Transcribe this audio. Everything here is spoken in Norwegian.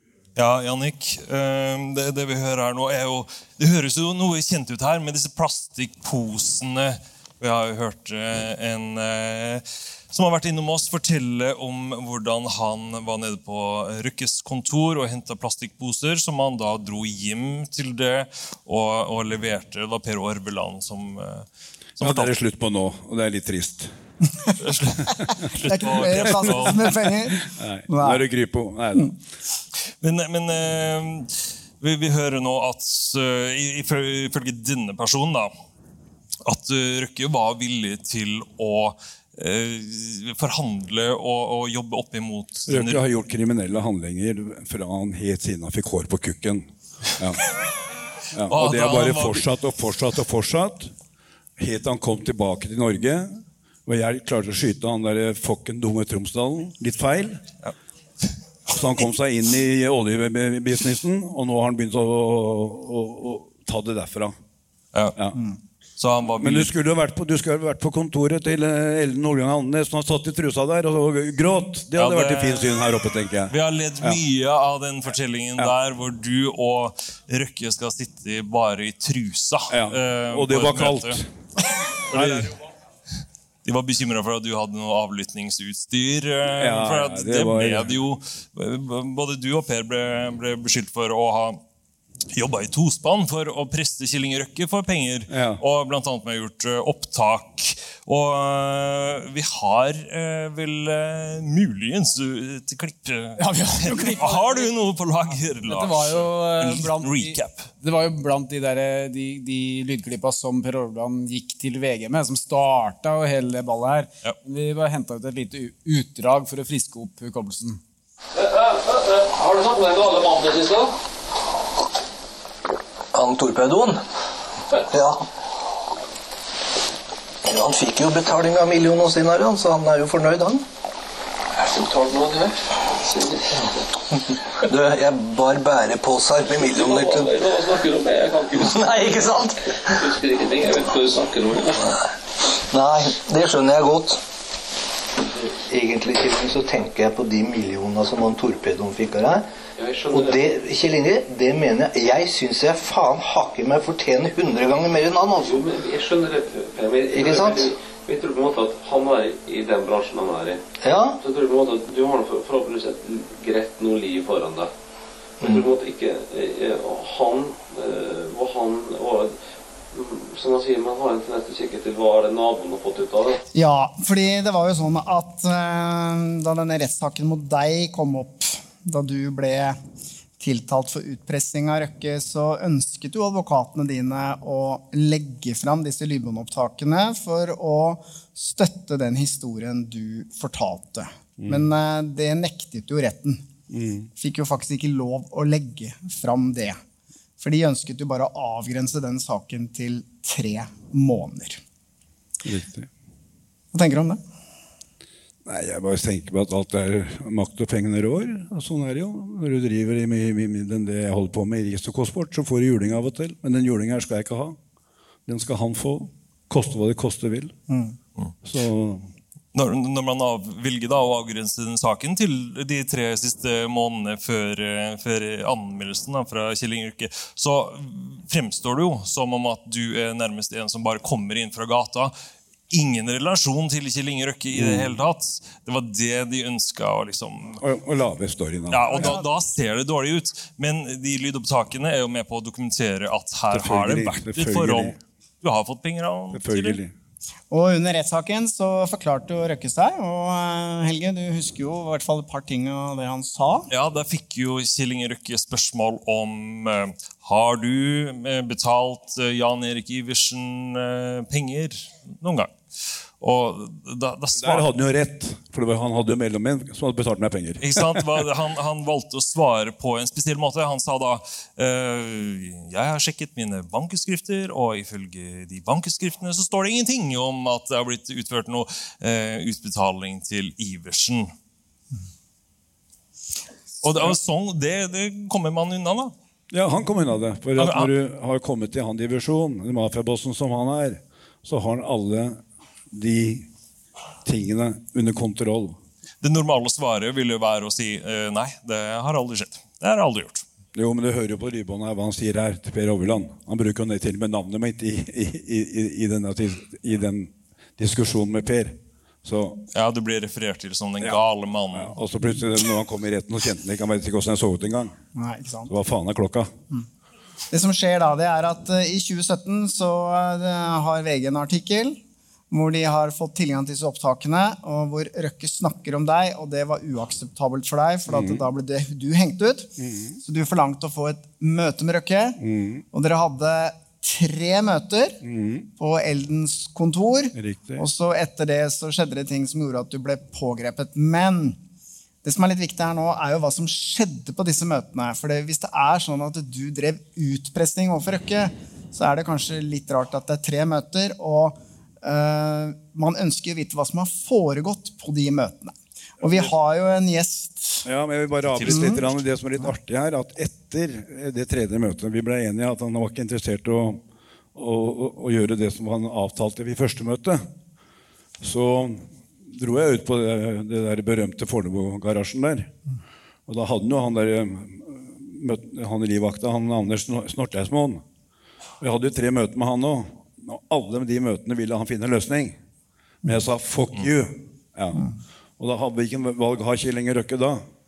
Ja, Jannik. eh, Det, det vi hører her nå, er jo Det høres jo noe kjent ut her med disse plastikkposene. Vi har jo hørt eh, en eh, som har vært innom oss, fortelle om hvordan han var nede på Røkkes kontor og henta plastikkposer, som han da dro hjem til det og, og leverte da Per Orbeland, som, eh, som Ja, det er det slutt på nå, og det er litt trist. Det er ikke mer plastikk med penger. Nei, nå er det Grypo. Nei da. Men, men uh, vi, vi hører nå at uh, ifølge denne personen da, at Røkke var villig til å forhandle og, og jobbe opp imot Røkke har gjort kriminelle handlinger fra han helt siden han fikk hår på kukken. Ja. Ja, og det har bare fortsatt og fortsatt og fortsatt. Helt til han kom tilbake til Norge. Og jeg klarte å skyte han der fokken dumme Tromsdalen litt feil. Så han kom seg inn i oljebusinessen, og nå har han begynt å, å, å ta det derfra. Ja. Så han var Men du skulle jo vært på, du skulle vært på kontoret til eh, Ellen Olgang Andenes som har satt i trusa der og gråt. Det hadde Ja, vært det- et fint syn her oppe, tenker jeg. Vi har ledd Ja. mye av den fortellingen der hvor du og Røkke skal sitte bare i trusa. eh, Og det var kaldt. de var bekymra for at du hadde noe avlyttingsutstyr. eh, Ja, for det det ble det jo Både du og Per ble, ble beskyldt for å ha jobba i tospann for å presse Kjell Inge Røkke for penger. Og blant annet med gjort eh, opptak. Og eh, vi har eh, vel uh, muligens et klipp Ja, vi har jo klipp. Har du noe på lager, Lars? Dette var jo En liten blant de, recap. det var jo blant de, der, de, de lydklippa som Per Orland gikk til VG med, som starta og hele det ballet her. Vi bare henta ut et lite utdrag for å friske opp hukommelsen. Har du snakket med den gale mannen det siste? Han torpedoen? Ja. ja. Han fikk jo betaling av millioner sin her, han, så han er jo fornøyd, han. Jeg som betalte noe, det? Du, jeg bar bæreposer med millioner til Hva snakker du om? Jeg kan ikke. Nei, ikke sant? Jeg husker ingenting. Jeg vet hva du snakker om. Nei, det skjønner jeg godt. Egentlig Kjell, så tenker jeg på de millionene som han torpedoen fikk av deg. Og det, Kjell Inge, det mener jeg Jeg syns jeg faen hakker meg fortjener 100 ganger mer enn han, altså. Jo, men Jeg skjønner det. Per, men Ikke sant? Jeg, tror på en måte at han er i den bransjen han er i. Ja. Så jeg tror på en måte at du har forhåpentligvis et greit noe liv foran deg. Men jeg tror på en måte ikke eh, Han eh, og han og Som man sier, man har en tendens til å kikke til hva er det naboen har fått ut av det. Ja, fordi det var jo sånn at eh, da denne rettssaken mot deg kom opp, da du ble tiltalt for utpressing av Røkke, så ønsket jo advokatene dine å legge fram disse lydbåndopptakene for å støtte den historien du fortalte. Mm. Men eh, det nektet jo retten. Fikk jo faktisk ikke lov å legge fram det. For de ønsket jo bare å avgrense den saken til tre måneder. Riktig. Hva tenker du om det? Nei, Jeg bare tenker på at alt er makt og pengene rår. og Sånn er det jo. Når du driver i, i, i, den, det jeg holder på med i risikosport, så får du juling av og til. Men den julinga her skal jeg ikke ha. Den skal han få. Koste hva det koste vil. Så Når, når man avvilger da å avgrense den saken til de tre siste månedene før, før anmeldelsen da, fra Kjell Inge så fremstår det jo som om at du er nærmest en som bare kommer inn fra gata. Ingen relasjon til Kjell Inge Røkke i det Mm. hele tatt. Det var det de ønska å liksom å, å lage storyen av. ja, og da, da ser det dårlig ut. Men de lydopptakene er jo med på å dokumentere at her har det vært et forhold. Du har fått penger av. Selvfølgelig. Og under rettssaken så forklarte jo Røkke seg. Og eh, Helge, du husker jo i hvert fall et par ting av det han sa. Ja, der fikk jo Kjell Inge Røkke spørsmål om eh, Har du eh, betalt Jan Erik Iversen penger noen gang. Og da, da Der hadde han jo rett, for det var, han hadde jo mellommenn som hadde betalt meg penger. Ikke sant? Han, han valgte å svare på en spesiell måte. Han sa da eh, Jeg har sjekket mine bankeskrifter, og ifølge de bankeskriftene så står det ingenting om at det har blitt utført noe eh, utbetaling til Iversen. Og det, og sånn, det, det kommer man unna, da. Ja, han kom unna det. For når du har kommet til han divisjon, mafiabossen som han er, så har han alle de tingene under kontroll. Det normale svaret ville være å si eh, nei, det har aldri skjedd. Det har jeg aldri gjort. Jo, men du hører jo på Rybånd hva han sier her til Per Overland. Han bruker jo det til og med navnet mitt i, i, i, i, i, denne, i den diskusjonen med Per. Så, Ja, Du blir referert til som den gale mannen. og så plutselig, når han kom i retten, og kjente han ikke Han vet ikke hvordan jeg så ut engang. Så hva faen er klokka? Det som skjer da, det er at eh, i 2017 så eh, har VG en artikkel hvor de har fått tilgang til disse opptakene, og hvor Røkke snakker om deg, og det var uakseptabelt for deg, for Mhm. da ble det, du hengt ut. Så du forlangte å få et møte med Røkke, og dere hadde tre møter på Eldens kontor. Riktig. Og så etter det så skjedde det ting som gjorde at du ble pågrepet. Men det som er litt viktig her nå, er jo hva som skjedde på disse møtene. For det, hvis det er sånn at du drev utpressing overfor Røkke, så er det kanskje litt rart at det er tre møter, og man ønsker å vite hva som har foregått på de møtene. Og vi har jo en gjest Ja, men jeg vil bare avbryte litt. Mm. Det som er litt artig her, at etter det tredje møtet Vi ble enige at han var ikke interessert i å, å, å, gjøre det som han avtalte i første møte. Så dro jeg ut på det, det der berømte Fornebu-garasjen der. Og da hadde jo han der eh, han livvakta, han Anders Snor- Snorteismoen. Vi hadde jo tre møter med han òg. Og alle de møtene ville han finne en løsning. Men jeg sa 'fuck you'. Ja. Og da hadde Hvilken valg har Kjell Inge Røkke da?